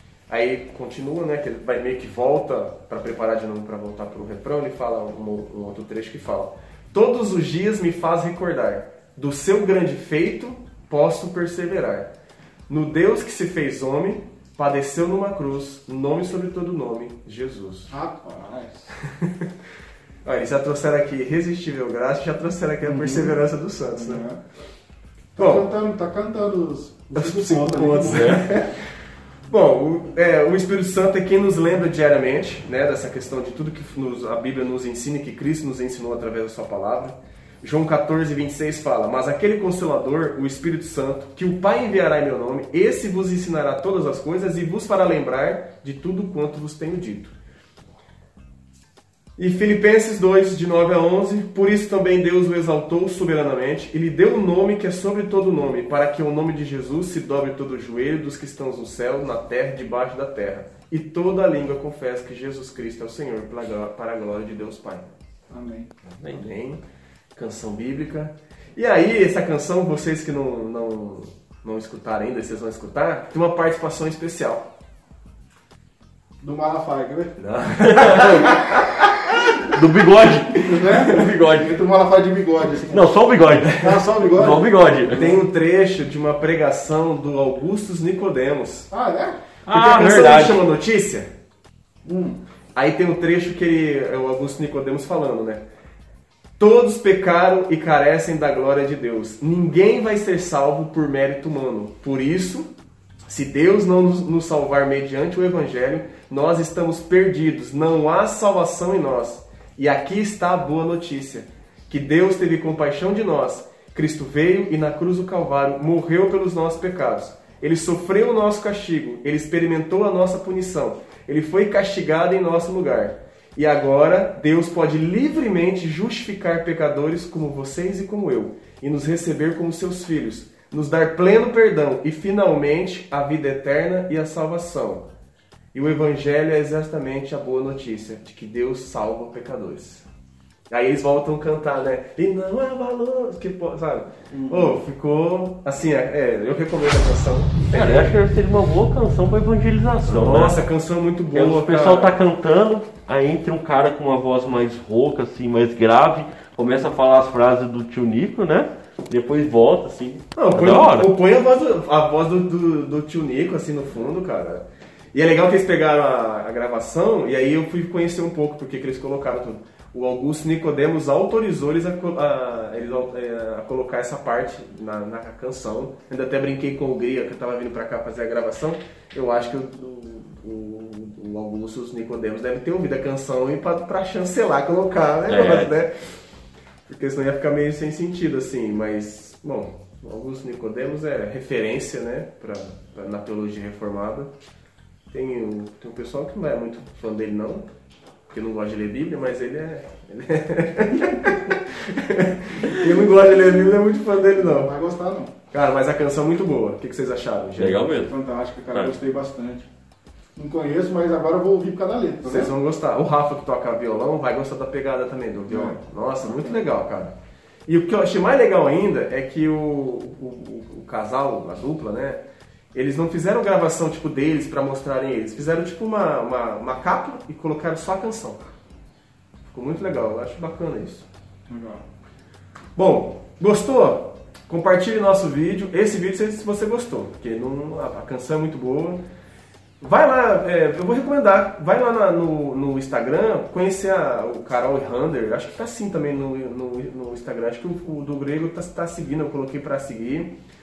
Aí continua, né? Que ele vai meio que volta para preparar de novo para voltar pro refrão. Ele fala um, um outro trecho que fala: Todos os dias me faz recordar do seu grande feito posso perseverar. No Deus que se fez homem, padeceu numa cruz, nome sobre todo nome, Jesus. Rapaz. Olha, eles já trouxeram aqui Irresistível Graça já trouxeram aqui a perseverança dos santos, né? Né? Tá Bom, cantando, tá cantando os, os Os cinco pontos né? Bom, o, é, o Espírito Santo é quem nos lembra diariamente, né, dessa questão de tudo que nos- a Bíblia nos ensina e que Cristo nos ensinou através da sua palavra. João 14, 26 fala: Mas aquele Consolador, o Espírito Santo, que o Pai enviará em meu nome, esse vos ensinará todas as coisas e vos fará lembrar de tudo quanto vos tenho dito. E Filipenses 2, de 9 a 11, por isso também Deus o exaltou soberanamente e lhe deu um nome que é sobre todo nome, para que o nome de Jesus se dobre todo o joelho dos que estão no céu, na terra e debaixo da terra, e toda a língua confesse que Jesus Cristo é o Senhor, para a glória de Deus Pai. Amém. Amém. Canção bíblica. E aí, essa canção, vocês que não, não, não escutaram ainda, vocês vão escutar, tem uma participação especial. Do Malafaia, quer ver? Do bigode. né? Do bigode. Entra o Malafaia de bigode, assim. Não, só o bigode. Ah, só o bigode? Só o bigode. Tem um trecho de uma pregação do Augustus Nicodemos. Ah, é? Porque Ah, a canção verdade. chama Notícia. Hum. Aí tem um trecho que ele, é o Augusto Nicodemos falando, né? Todos pecaram e carecem da glória de Deus. Ninguém vai ser salvo por mérito humano. Por isso, Se Deus não nos salvar mediante o Evangelho, nós estamos perdidos, não há salvação em nós. E aqui está a boa notícia: que Deus teve compaixão de nós. Cristo veio e na cruz do Calvário morreu pelos nossos pecados. Ele sofreu o nosso castigo, ele experimentou a nossa punição, ele foi castigado em nosso lugar. E agora Deus pode livremente justificar pecadores como vocês e como eu, e nos receber como seus filhos, nos dar pleno perdão e finalmente a vida eterna e a salvação. E o Evangelho é exatamente a boa notícia de que Deus salva pecadores. Aí eles voltam a cantar, né? E não há valor, que, sabe? Uhum. Oh, ficou assim, é, é, eu recomendo a canção. Cara, eu acho que seria uma boa canção para evangelização. Né? Nossa, né? a canção é muito boa. o pessoal cara. tá cantando, aí entra um cara com uma voz mais rouca, assim, mais grave, começa a falar as frases do tio Nico, né? Depois volta, assim. Não, põe, põe a voz, do, a voz do, do, do tio Nico, assim, no fundo, cara. E é legal que eles pegaram a, a gravação e aí eu fui conhecer um pouco porque que eles colocaram tudo o Augusto Nicodemos autorizou eles a, a, eles a, a colocar essa parte na, na, canção. Ainda até brinquei com o Gria, que estava vindo para cá fazer a gravação. Eu acho que o, o, o Augusto os Nicodemos deve ter ouvido a canção e para chancelar, colocar, né? É. né? Porque senão ia ficar meio sem sentido, assim. Mas, bom, o Augusto Nicodemos é referência, né, pra, pra, na teologia reformada. Tem, tem um pessoal que não é muito fã dele, não que não gosta de ler Bíblia, mas ele é. Ele é... Quem não gosta de ler Bíblia não é muito fã dele, não. Não vai gostar, não. Cara, mas a canção é muito boa. O que vocês acharam, gente? Legal mesmo. Fantástico, cara. É. Gostei bastante. Não conheço, mas agora eu vou ouvir por causa da letra. Tá vocês vão gostar. O Rafa que toca violão vai gostar da pegada também do violão. É. Nossa, muito legal, cara. E o que eu achei mais legal ainda é que o, o, o casal, a dupla, né? Eles não fizeram gravação tipo deles para mostrarem eles. Fizeram tipo uma, uma, uma, capa e colocaram só a canção. Ficou muito legal. Eu acho bacana isso. Legal. Bom, gostou? Compartilhe nosso vídeo. Esse vídeo se você gostou, porque não, a, canção é muito boa. Vai lá, é, eu vou recomendar. Vai lá na, no, no, Instagram, conhecer a, o Carol Hunter. Acho que tá assim também no, no, no Instagram. Acho que o, o do Grego tá, tá seguindo, eu coloquei para seguir.